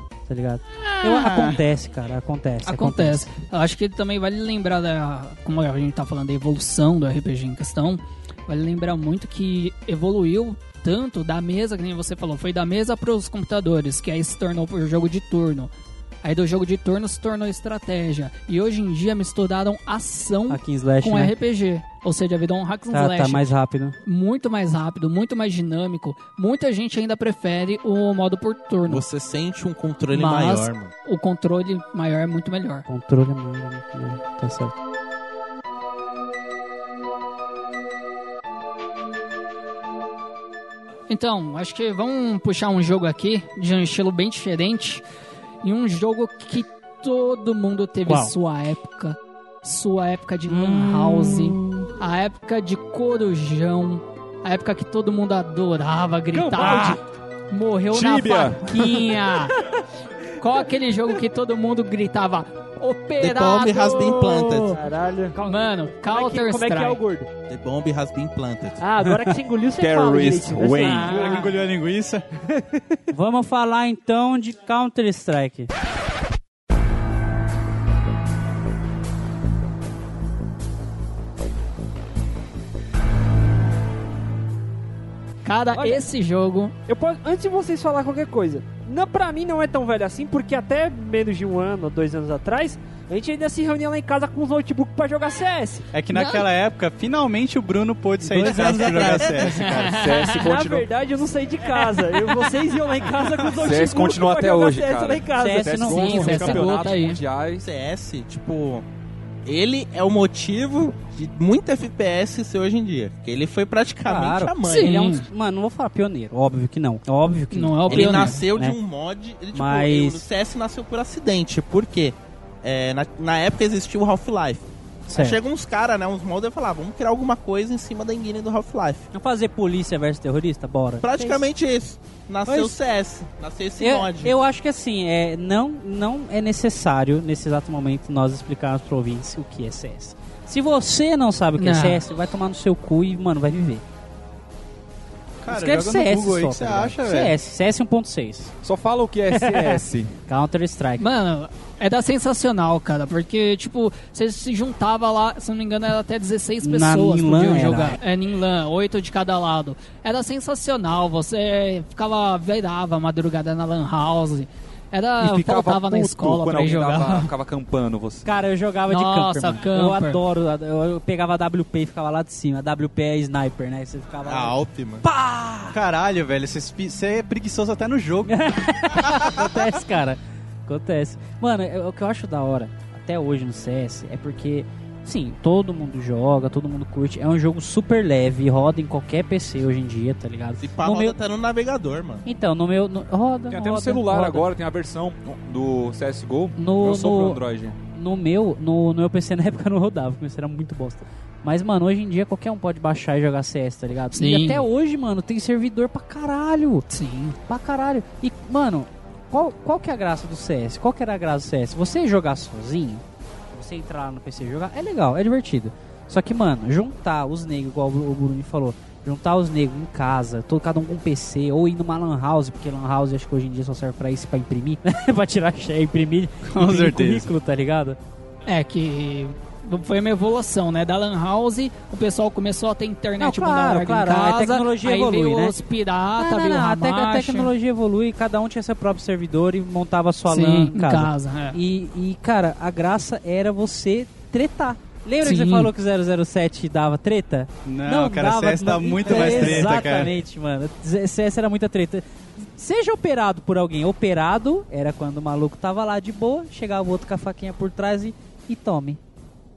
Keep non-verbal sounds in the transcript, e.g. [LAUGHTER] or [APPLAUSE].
Tá ligado? Eu- Ah. acontece, cara, acontece. Acontece. Eu acho que também vale lembrar da. Como a gente tá falando da evolução do RPG em questão, vale lembrar muito que evoluiu tanto da mesa, que nem você falou, foi da mesa para os computadores, que aí se tornou por jogo de turno. Aí do jogo de turno se tornou estratégia. E hoje em dia misturaram ação Slash, com né? RPG. Ou seja, virou um hack and Tá, slash tá mais rápido. muito mais rápido, muito mais dinâmico. Muita gente ainda prefere o modo por turno. Você sente um controle Mas- maior, mano. O controle maior é muito melhor. Controle é muito, muito, tá certo. Então, acho que vamos puxar um jogo aqui de um estilo bem diferente e um jogo que todo mundo teve Qual? sua época, sua época de lan house, a época de corujão, a época que todo mundo adorava gritar, morreu Tibia. na faquinha. [LAUGHS] Qual aquele jogo que todo mundo gritava The operado? bomb has been planted. Caralho. Mano, Como é, que, Counter como é que é o Strike. gordo? The bomb has been planted. Ah, agora que você engoliu, você fala Terrorist direitinho. Way. Ah, Agora que engoliu a linguiça. Vamos falar então de Counter Strike. Cara, Olha- esse jogo Eu posso, antes de vocês falar qualquer coisa, não, pra mim não é tão velho assim, porque até menos de um ano, dois anos atrás, a gente ainda se reunia lá em casa com os notebooks pra jogar CS. É que naquela época, finalmente o Bruno pôde sair Dois de casa pra anos jogar CS, cara. [LAUGHS] CS Na continua, verdade, eu não saí de casa. Eu, vocês iam lá em casa com os notebooks CS continua pra até jogar hoje, CS cara. lá em casa. CS CS não- Sim, CS campeonatos tá aí. mundiais. CS, tipo, ele é o motivo de muito FPS ser hoje em dia. Porque ele foi praticamente Claro. a mãe. Sim. Ele é um, mano, não vou falar pioneiro, óbvio que não. Óbvio que não é o Ele pioneiro. nasceu né? de um mod. Ele, tipo, Mas- ele- o CS nasceu por acidente. Por quê? É, na, na época existiu o Half-Life. Aí Certo. Chega uns caras, né? Uns modders e falar, vamos criar alguma coisa em cima da engine do Half-Life. Vamos fazer polícia versus terrorista? Bora. Praticamente isso. Nasceu Mas- o CS. Nasceu esse Eu, mod. eu acho que assim, é, não, não é necessário, nesse exato momento, nós explicarmos pro ouvintes o que é CS. Se você não sabe o que é Não. CS, vai tomar no seu cu e, mano, vai viver. Cara, Escreve joga no CS Google aí só, que você tá acha, velho. CS, CS 1.6. Só fala o que é CS. [LAUGHS] Counter Strike. Mano, era sensacional, cara, porque, tipo, você se juntava lá, se não me engano, era até 16 Na pessoas que Ninlan podiam era. jogar. É, Ninlan, 8 de cada lado. Era sensacional, você ficava, virava a madrugada na Lan House. Era, e ficava faltava na escola pra jogar. dava- [LAUGHS] ficava campando você. Cara, eu jogava Nossa, de camper. Eu adoro, eu, pegava a WP e ficava lá de cima. A WP é sniper, né? Você ficava A lá. Alp, mano. Caralho, velho, você é preguiçoso até no jogo. [LAUGHS] Acontece, cara. Acontece. Mano, é- o que eu acho da hora, até hoje no CS, é porque, sim, todo mundo joga, todo mundo curte. É um jogo super leve, roda em qualquer PC hoje em dia, tá ligado? Se pá, No roda meu- até no navegador, mano. Então, no meu. no- roda. Tem até no roda, celular roda. agora, tem a versão do CSGO. No- eu sou no- pro Android. No meu, no, no meu PC na [LAUGHS] época não rodava, porque o PC era muito bosta. Mas, mano, hoje em dia qualquer um pode baixar e jogar CS, tá ligado? Sim. E até hoje, mano, tem servidor pra caralho. Sim. Pra caralho. E, mano, qual, qual que é a graça do CS? Qual que era a graça do CS? Você jogar sozinho, você entrar lá no PC e jogar, é legal, é divertido. Só que, mano, juntar os negros, igual o Bruno falou, juntar os negros em casa, todo, cada um com um PC, ou ir numa lan house, porque lan house acho que hoje em dia só serve pra isso, pra imprimir, [LAUGHS] pra tirar cheia, imprimir, Com imprimir certeza. currículo, tá ligado? É que foi uma evolução, né? Da Lan House, o pessoal começou a ter internet Não, banda claro, larga claro, em a casa. tecnologia aí evolui, veio né? os pirata, Não, não, veio não, o a, a tecnologia evolui, cada um tinha seu próprio servidor e montava a sua Sim, LAN em casa. é. E, e, cara, a graça era você tretar. Lembra que Sim. você falou que o 007 dava treta? Não, cara, CS dá muito mais treta, cara. Exatamente, mano. CS era muita treta. Seja operado por alguém. Operado era quando o maluco tava lá de boa, chegava o outro com a faquinha por trás e, e tome.